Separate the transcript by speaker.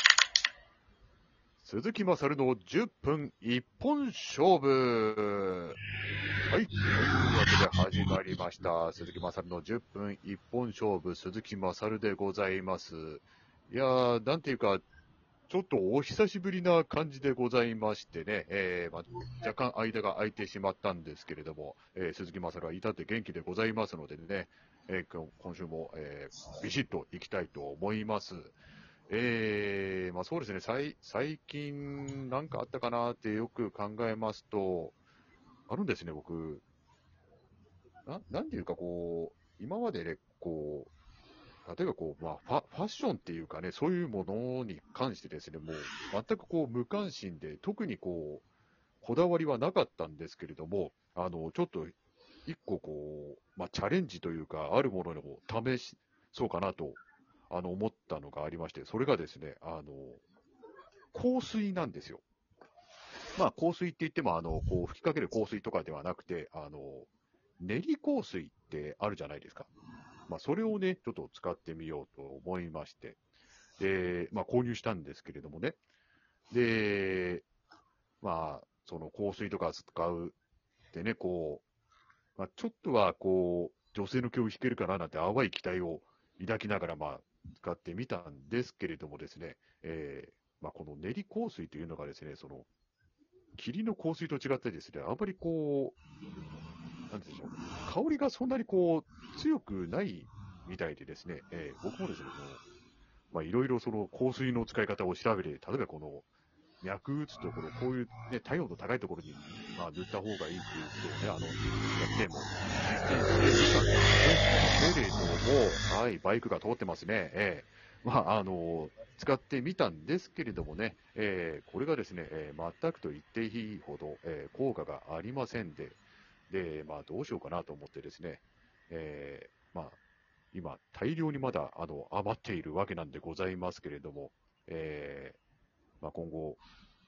Speaker 1: 鈴木まさるの10分一本勝負。はい。というわけで始まりました。鈴木まさるの10分一本勝負、鈴木まさるでございます。いやー、なんていうか、ちょっとお久しぶりな感じでございましてね、えーまあ、若干間が空いてしまったんですけれども、えー鈴木まさるは至って元気でございますのでね、えー今日今週も、えービシッといきたいと思います。えーまあ、そうですね、最最近なんかあったかなってよく考えますと、あるんですね、僕。ななんていうかこう、今までね、こう、例えばこう、まあファ、ファッションっていうかね、そういうものに関してですね、もう全くこう無関心で、特にこう、こだわりはなかったんですけれども、あの、ちょっと一個こう、まあ、チャレンジというか、あるものを試し、そうかなと、あの、思ったのがありまして、それがですね、あの、香水なんですよ。まあ、香水って言っても、あの、こう、吹きかける香水とかではなくて、あの、練り香水ってあるじゃないですか。まあ、それをね、ちょっと使ってみようと思いまして、で、まあ、購入したんですけれどもね。で、まあ、その香水とか使うってね、こう、まあ、ちょっとは、こう、女性の気を引けるかななんて淡い期待を抱きながら、まあ、使ってみたんですけれどもですね、えーまあ、この練り香水というのがですね、その、霧の香水と違ってですね、あんまりこう、なんて言うんでしょう、香りがそんなにこう、強くないみたいでですね、えー僕もですね、このまあ、いろいろその香水の使い方を調べて、例えばこの、脈打つところ、こういうね、体温の高いところに、まあ、塗った方がいいっていうことをね、あの、やっても、実践してみたんですけれども、はい、バイクが通ってますね、ええまあ、あの、使ってみたんですけれどもね、えーこれがですね、えー全くと言っていいほど、えー効果がありませんで、で、まあ、どうしようかなと思ってですね、えーまあ、今、大量にまだ、あの、余っているわけなんでございますけれども、えーまあ、今後、